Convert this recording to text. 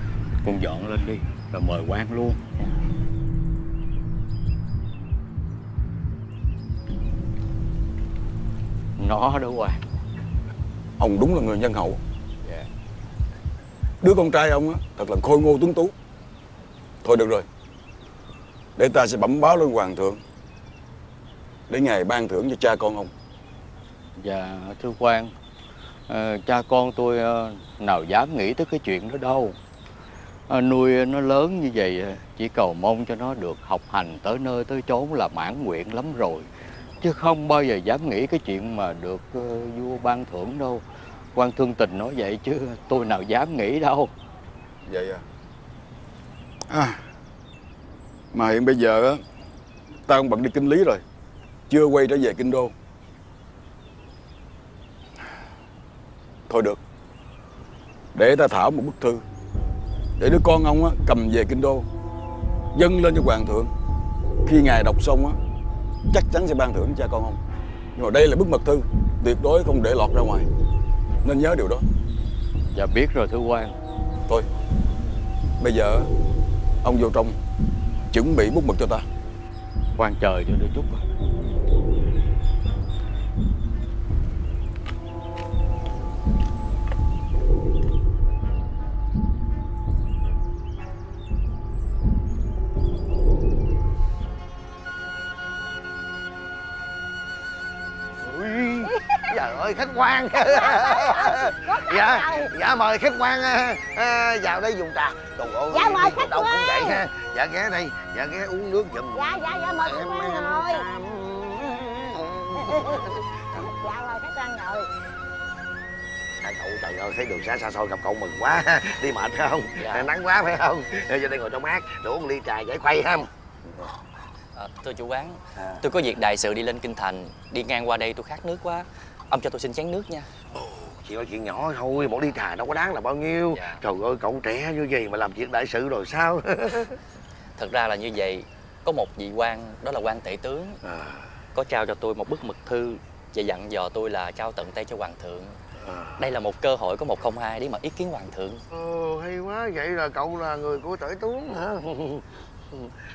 Con dọn lên đi Rồi mời quan luôn. Nó đó quan Ông đúng là người nhân hậu. Dạ. Đứa con trai ông á Thật là khôi ngô tuấn tú. Thôi được rồi Để ta sẽ bẩm báo lên hoàng thượng. Để ngài ban thưởng cho cha con ông. Dạ thưa quan. Ờ, Cha con tôi ờ, nào dám nghĩ tới cái chuyện đó đâu. Ờ, Nuôi nó lớn như vậy Chỉ cầu mong cho nó được học hành tới nơi tới chốn là mãn nguyện lắm rồi. Chứ không bao giờ dám nghĩ cái chuyện mà được ờ, vua ban thưởng đâu. Quan thương tình nói vậy chứ tôi nào dám nghĩ đâu. Vậy à À Mà hiện bây giờ á Ta cũng bận đi kinh lý rồi Chưa quay trở về kinh đô. Thôi được Để ta thảo một bức thư Để đứa con ông á cầm về kinh đô Dâng lên cho hoàng thượng. Khi ngài đọc xong á Chắc chắn sẽ ban thưởng cha con ông. Nhưng mà đây là bức mật thư Tuyệt đối không để lọt ra ngoài. Nên nhớ điều đó. Dạ biết rồi thưa quan. Thôi Bây giờ Ông vô trong Chuẩn bị bút mực cho ta. Quan trời cho đứa chút. Trời ơi khách quan. Dạ dạ mời khách quan à, à, vào đây dùng trà. Trời ơi Dạ, mời khách đâu cũng quan. vậy ha. Dạ ghé đây dạ ghé uống nước giùm. Dạ dạ dạ mời khách quan em- ngồi. dạ mời khách quan ngồi. À, cậu trời ơi thấy đường xa xa xôi gặp cậu mừng quá. Đi mệt phải không? Dạ. nắng quá phải không? Vô đây ngồi trong mát đổ một ly trà giải khuây ha. À, thưa chủ quán, tôi có việc đại sự đi lên kinh thành, đi ngang qua đây tôi khát nước quá. Ông cho tôi xin chén nước nha. chỉ có chuyện nhỏ thôi một ly trà đâu có đáng là bao nhiêu Dạ. trời ơi cậu trẻ như vậy mà làm chuyện đại sự rồi sao Thật ra là như vậy, có một vị quan, đó là quan tể tướng, à, có trao cho tôi một bức mật thư và dặn dò tôi là trao tận tay cho hoàng thượng. à. Đây là một cơ hội có một không hai để mà ý kiến hoàng thượng. Ồ, hay quá vậy là cậu là người của tể tướng hả